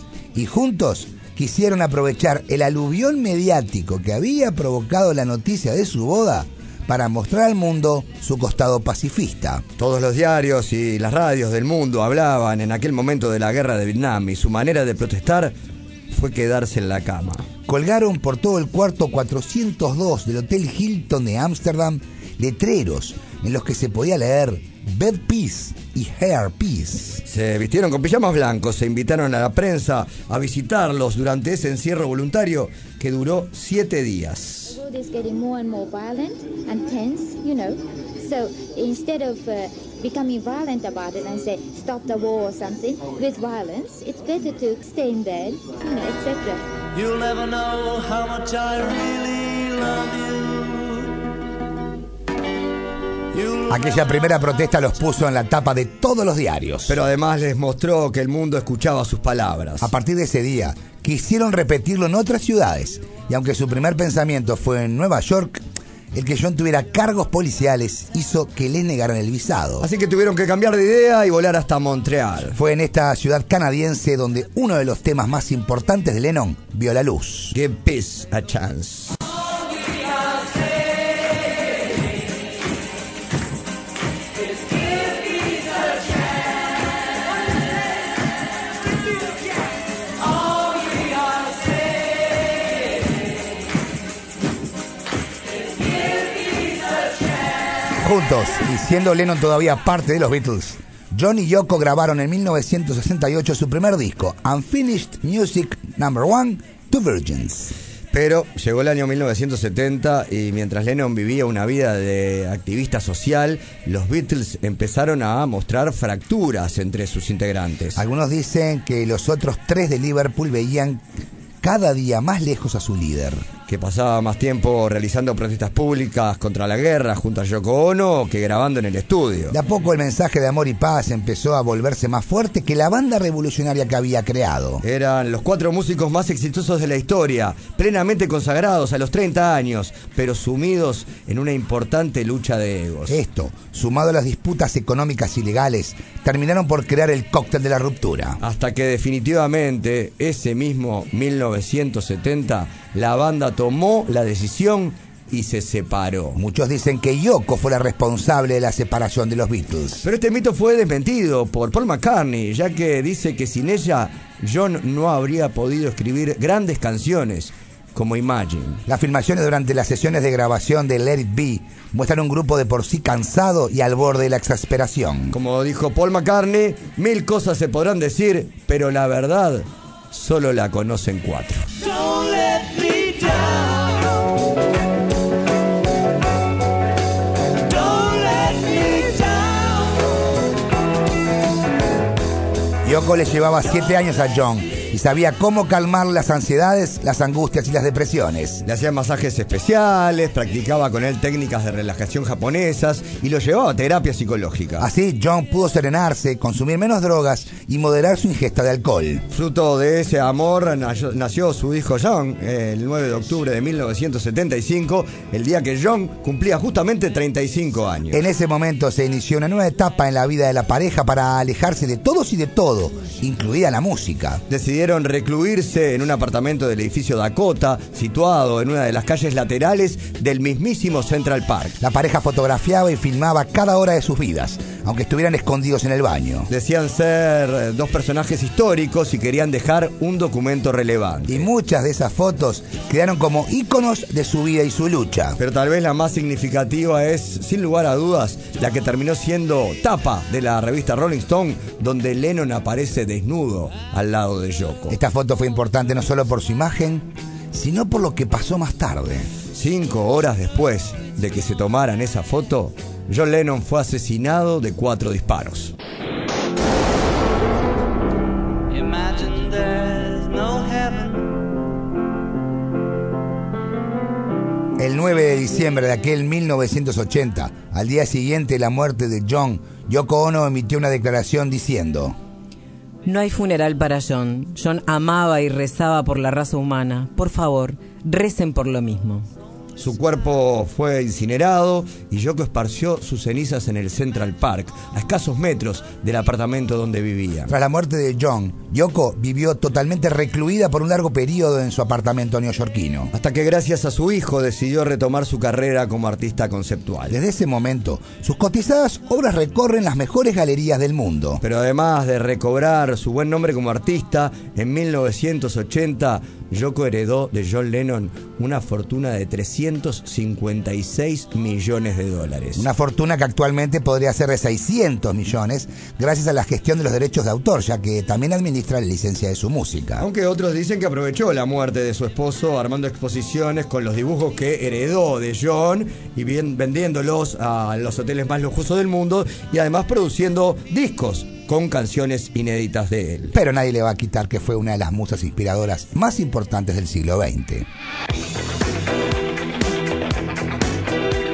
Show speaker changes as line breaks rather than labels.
y juntos quisieron aprovechar el aluvión mediático que había provocado la noticia de su boda para mostrar al mundo su costado pacifista.
Todos los diarios y las radios del mundo hablaban en aquel momento de la guerra de Vietnam y su manera de protestar fue quedarse en la cama.
Colgaron por todo el cuarto 402 del Hotel Hilton de Ámsterdam letreros en los que se podía leer Bed Peace y Hair Peace.
Se vistieron con pijamas blancos, se invitaron a la prensa a visitarlos durante ese encierro voluntario que duró siete días.
The world is getting more and more violent and tense, you know. So instead of uh, becoming violent about it and say stop the war or something with violence, it's better to stay in bed, you know, etc.
You'll never know how much I really love you.
Aquella primera protesta los puso en la tapa de todos los diarios.
Pero además les mostró que el mundo escuchaba sus palabras.
A partir de ese día, quisieron repetirlo en otras ciudades. Y aunque su primer pensamiento fue en Nueva York, el que John tuviera cargos policiales hizo que les negaran el visado.
Así que tuvieron que cambiar de idea y volar hasta Montreal.
Fue en esta ciudad canadiense donde uno de los temas más importantes de Lennon vio la luz.
Give peace a chance.
Juntos, y siendo Lennon todavía parte de los Beatles, John y Yoko grabaron en 1968 su primer disco, Unfinished Music Number One, Two Virgins.
Pero llegó el año 1970 y mientras Lennon vivía una vida de activista social, los Beatles empezaron a mostrar fracturas entre sus integrantes.
Algunos dicen que los otros tres de Liverpool veían cada día más lejos a su líder.
Que pasaba más tiempo realizando protestas públicas contra la guerra junto a Yoko Ono que grabando en el estudio.
De a poco el mensaje de amor y paz empezó a volverse más fuerte que la banda revolucionaria que había creado.
Eran los cuatro músicos más exitosos de la historia, plenamente consagrados a los 30 años, pero sumidos en una importante lucha de egos.
Esto, sumado a las disputas económicas y legales, terminaron por crear el cóctel de la ruptura.
Hasta que definitivamente ese mismo 1970 la banda tomó la decisión y se separó.
Muchos dicen que Yoko fue la responsable de la separación de los Beatles.
Pero este mito fue desmentido por Paul McCartney, ya que dice que sin ella John no habría podido escribir grandes canciones como Imagine.
Las filmaciones durante las sesiones de grabación de Let It Be muestran un grupo de por sí cansado y al borde de la exasperación.
Como dijo Paul McCartney, mil cosas se podrán decir, pero la verdad solo la conocen cuatro.
Yoko le llevaba siete años a John y sabía cómo calmar las ansiedades, las angustias y las depresiones.
Le hacía masajes especiales, practicaba con él técnicas de relajación japonesas y lo llevaba a terapia psicológica.
Así, John pudo serenarse, consumir menos drogas y moderar su ingesta de alcohol.
Fruto de ese amor nació, su hijo John el 9 de octubre de 1975, el día que John cumplía justamente 35 años.
En ese momento se inició una nueva etapa en la vida de la pareja para alejarse de todos y de todo, incluida la música.
Recluirse en un apartamento del edificio Dakota, situado en una de las calles laterales del mismísimo Central Park.
La pareja fotografiaba y filmaba cada hora de sus vidas. Aunque estuvieran escondidos en el baño.
Decían ser eh, dos personajes históricos y querían dejar un documento relevante.
Y muchas de esas fotos quedaron como íconos de su vida y su lucha.
Pero tal vez la más significativa es, sin lugar a dudas, la que terminó siendo tapa de la revista Rolling Stone, donde Lennon aparece desnudo al lado de Yoko.
Esta foto fue importante no solo por su imagen, sino por lo que pasó más tarde.
Cinco horas después de que se tomaran esa foto, John Lennon fue asesinado de cuatro disparos.
El 9 de diciembre de aquel 1980, al día siguiente de la muerte de John, Yoko Ono emitió una declaración diciendo,
No hay funeral para John. John amaba y rezaba por la raza humana. Por favor, recen por lo mismo.
Su cuerpo fue incinerado y Yoko esparció sus cenizas en el Central Park, a escasos metros del apartamento donde vivía.
Tras la muerte de John, Yoko vivió totalmente recluida por un largo periodo en su apartamento neoyorquino.
Hasta que gracias a su hijo decidió retomar su carrera como artista conceptual.
Desde ese momento, sus cotizadas obras recorren las mejores galerías del mundo.
Pero además de recobrar su buen nombre como artista, en 1980 Yoko heredó de John Lennon una fortuna de 356 millones de dólares.
Una fortuna que actualmente podría ser de 600 millones gracias a la gestión de los derechos de autor, ya que también administra la licencia de su música.
Aunque otros dicen que aprovechó la muerte de su esposo armando exposiciones con los dibujos que heredó de John y bien vendiéndolos a los hoteles más lujosos del mundo y además produciendo discos con canciones inéditas de él.
Pero nadie le va a quitar que fue una de las musas inspiradoras más importantes del siglo XX.